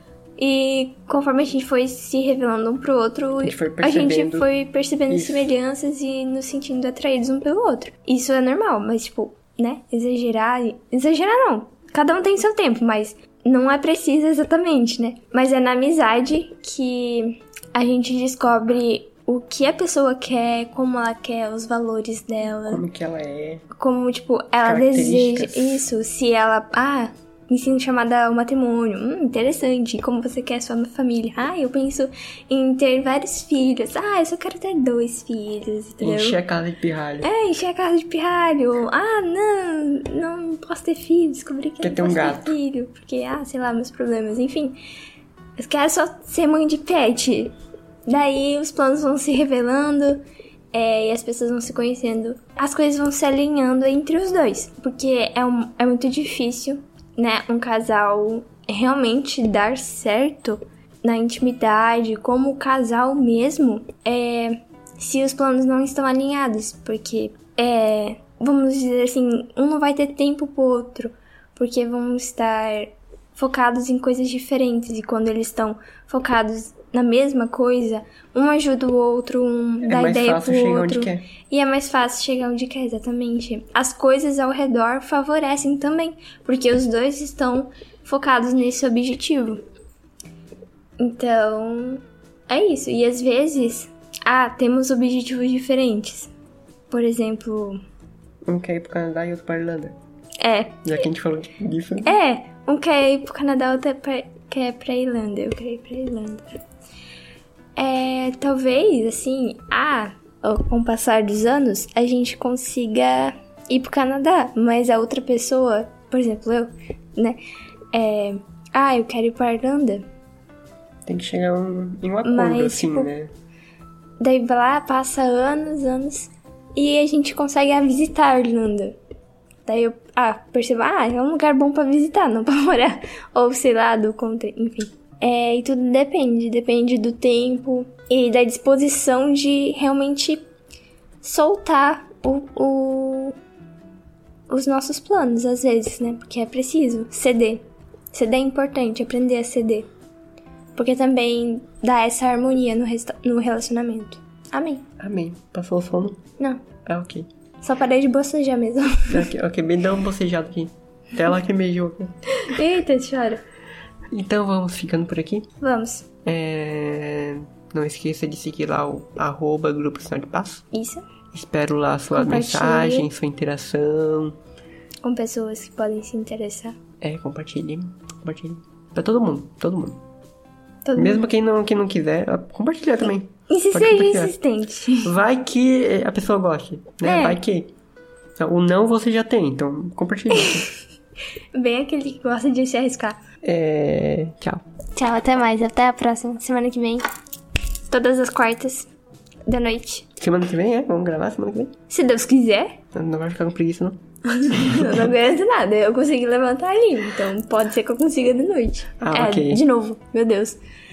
E conforme a gente foi se revelando um pro outro, A gente foi a gente percebendo foi percebendo isso. semelhanças e nos sentindo atraídos um pelo outro. Isso é normal, mas tipo, né? Exagerar. Exagerar não. Cada um tem seu tempo, mas não é preciso exatamente, né? Mas é na amizade que a gente descobre o que a pessoa quer, como ela quer, os valores dela Como que ela é. como, tipo, ela deseja Características. isso, se ela. Ah, me sinto chamada ao matrimônio. Hum, interessante. Como você quer a sua família? Ah, eu penso em ter vários filhos. Ah, eu só quero ter dois filhos, entendeu? Encher a casa de pirralha. É, encher a casa de pirralho. Ah, não, não posso ter filho. Descobri que Quer não ter um posso gato. ter filho. Porque, ah, sei lá, meus problemas. Enfim, eu quero só ser mãe de pet. Daí os planos vão se revelando é, e as pessoas vão se conhecendo. As coisas vão se alinhando entre os dois. Porque é, um- é muito difícil, né, um casal realmente dar certo na intimidade, como casal mesmo, é, se os planos não estão alinhados, porque é, vamos dizer assim, um não vai ter tempo pro outro, porque vão estar focados em coisas diferentes e quando eles estão focados na mesma coisa, um ajuda o outro, um É dá mais ideia fácil pro chegar outro. onde quer. E é mais fácil chegar onde quer, exatamente. As coisas ao redor favorecem também, porque os dois estão focados nesse objetivo. Então, é isso. E às vezes, ah, temos objetivos diferentes. Por exemplo, Um quer ir pro Canadá e outro pra Irlanda. é, Já que a gente falou disso. é, um quer ir pro Canadá, outro é pra- quer ir pra Irlanda, eu quero ir pra Irlanda. É, talvez, assim, ah, com o passar dos anos, a gente consiga ir pro Canadá, mas a outra pessoa, por exemplo, eu, né, é, ah, eu quero ir pra Irlanda, Tem que chegar um- em um acordo, Mas, assim, tipo, né? Daí vai lá, passa anos, anos, e a gente consegue ah, visitar a Irlanda. Daí eu ah, percebo, ah, é um lugar bom pra visitar, não pra morar. Ou sei lá, do contra, enfim. É, e tudo depende, depende do tempo e da disposição de realmente soltar o, o- os nossos planos, às vezes, né? Porque é preciso ceder. Ceder é importante, aprender a ceder. Porque também dá essa harmonia no, resta- no relacionamento. Amém. Amém. Passou o sono? Não, Ah, ok. só parei de bocejar mesmo. Ok, ok, me dá um bocejado aqui. Até lá que beijou. Eita, chora. Então vamos ficando por aqui. Vamos. É, Não esqueça de seguir lá o arroba Grupo Sinal de Passo. Isso. Espero lá a sua Compartilhe. mensagem, sua interação. Com pessoas que podem se interessar. É, compartilhe. Compartilhe. Pra todo mundo, todo mundo. Todo Mesmo quem não, quem não quiser, ah, compartilha também. mundo. E se pode seja compartilhar. insistente. Vai que a pessoa goste, né? É. Vai que. Então, O não você já tem, então compartilha. Bem aquele que gosta de se arriscar. é... Tchau. Tchau, até mais. Até a próxima. Semana que vem. Todas as quartas da noite. Semana que vem, é? Vamos gravar semana que vem? Se Deus quiser. Não vai ficar com preguiça, não. Eu não aguento nada. Eu consegui levantar ali. Então pode ser que eu consiga de noite. Ah, é, ok. de novo. Meu Deus.